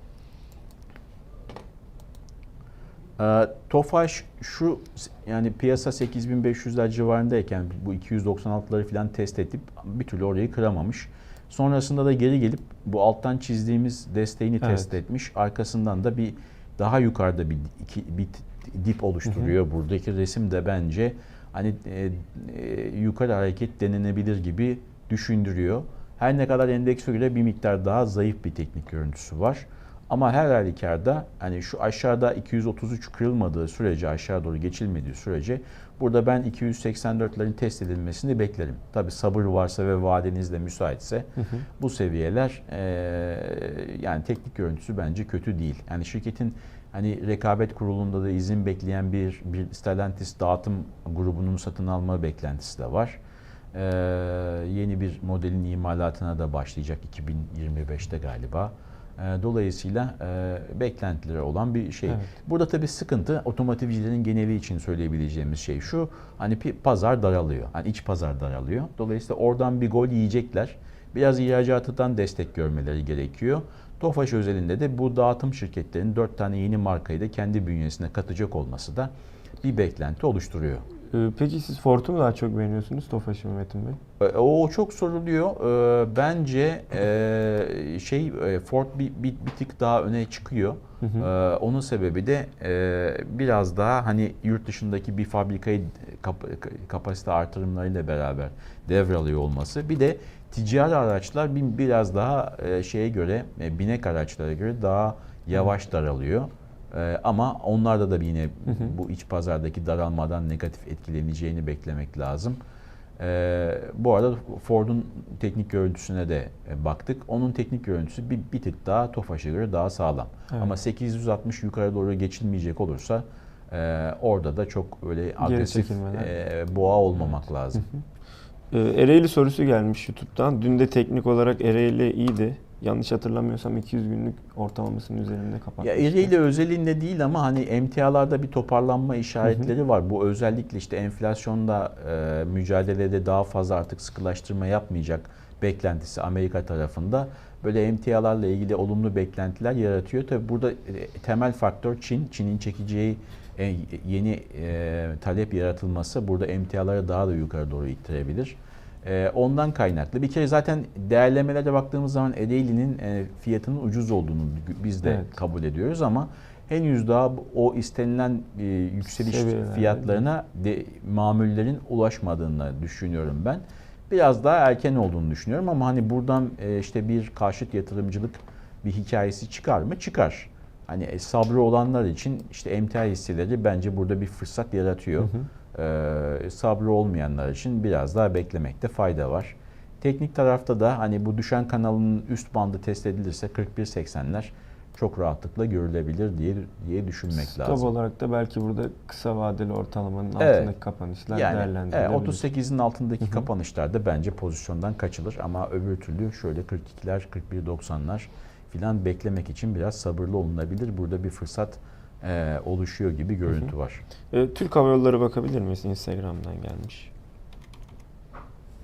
Ee, Tofaş şu yani piyasa 8500'ler civarındayken bu 296'ları falan test edip bir türlü orayı kıramamış. Sonrasında da geri gelip bu alttan çizdiğimiz desteğini test Evet. etmiş. Arkasından da bir daha yukarıda bir, iki, bir dip oluşturuyor. Buradaki resim de bence hani e, e, yukarı hareket denenebilir gibi düşündürüyor. Her ne kadar endekse göre bir miktar daha zayıf bir teknik görüntüsü var. Ama her halükarda hani şu aşağıda 233 kırılmadığı sürece aşağı doğru geçilmediği sürece burada ben 284'lerin test edilmesini beklerim. Tabi sabır varsa ve vadeniz de müsaitse bu seviyeler eee, yani teknik görüntüsü bence kötü değil. Yani şirketin hani rekabet kurulunda da izin bekleyen bir bir Stellantis dağıtım grubunun satın alma beklentisi de var. Eee, yeni bir modelin imalatına da başlayacak 2025'te galiba. Eee, Dolayısıyla eee, beklentileri olan bir şey. Evet. Burada tabii sıkıntı otomotivcilerin geneli için söyleyebileceğimiz şey şu. Hani pazar daralıyor. Hani iç pazar daralıyor. Dolayısıyla oradan bir gol yiyecekler. Biraz ihracatından destek görmeleri gerekiyor. Tofaş özelinde de bu dağıtım şirketlerinin dört tane yeni markayı da kendi bünyesine katacak olması da bir beklenti oluşturuyor. Ee, Peki siz Ford'u mu daha çok beğeniyorsunuz Tofaş'ı mı Metin Bey? E, O çok soruluyor. E, Bence e, şey e, Ford bir, bir, bir tık daha öne çıkıyor. E, Onun sebebi de e, biraz daha hani yurt dışındaki bir fabrikayı kap- kapasite artırımlarıyla beraber devralıyor olması. Bir de ticari araçlar bir- biraz daha şeye göre binek araçlara göre daha yavaş daralıyor. E, Ama onlarda da yine bu iç pazardaki daralmadan negatif etkileneceğini beklemek lazım. Ee, bu arada Ford'un teknik görüntüsüne de e, baktık. Onun teknik görüntüsü bir, bir tık daha Tofaş'a göre daha sağlam. Evet. Ama 860 yukarı doğru geçilmeyecek olursa e, orada da çok öyle agresif e, boğa olmamak lazım. Ee, Ereğli sorusu gelmiş YouTube'dan. Dün de teknik olarak Ereğli iyiydi. Yanlış hatırlamıyorsam 200 günlük ortalamasının üzerinde Ya kapatmıştı. Ereğli özelinde değil ama hani emtialarda bir toparlanma işaretleri var. Bu özellikle işte enflasyonda e, mücadelede daha fazla artık sıkılaştırma yapmayacak beklentisi Amerika tarafında. Böyle emtialarla ilgili olumlu beklentiler yaratıyor. Tabi burada e, temel faktör Çin. Çin'in çekeceği e, yeni e, talep yaratılması burada emtiaları daha da yukarı doğru ittirebilir. E, ondan kaynaklı. Bir kere zaten değerlemelere baktığımız zaman Ereğli'nin e, fiyatının ucuz olduğunu biz de Evet. kabul ediyoruz ama henüz daha o istenilen e, yükseliş Seviyelerde. fiyatlarına de, mamullerin ulaşmadığını düşünüyorum ben. Biraz daha erken olduğunu düşünüyorum ama hani buradan e, işte bir karşıt yatırımcılık bir hikayesi çıkar mı? Çıkar. Hani sabrı olanlar için işte emtia hisseleri bence burada bir fırsat yaratıyor. Ee, sabrı olmayanlar için biraz daha beklemekte fayda var. Teknik tarafta da hani bu düşen kanalın üst bandı test edilirse 41.80'ler çok rahatlıkla görülebilir diye diye düşünmek Stop lazım. olarak da belki burada kısa vadeli ortalamanın Evet. altındaki kapanışlar Yani e, değerlendirilebilir. 38'in altındaki kapanışlarda bence pozisyondan kaçılır ama öbür türlü şöyle 42'ler 41.90'lar filan beklemek için biraz sabırlı olunabilir. Burada bir fırsat e, oluşuyor gibi görüntü var. Ee, Türk Hava Yolları bakabilir miyiz? Instagram'dan gelmiş.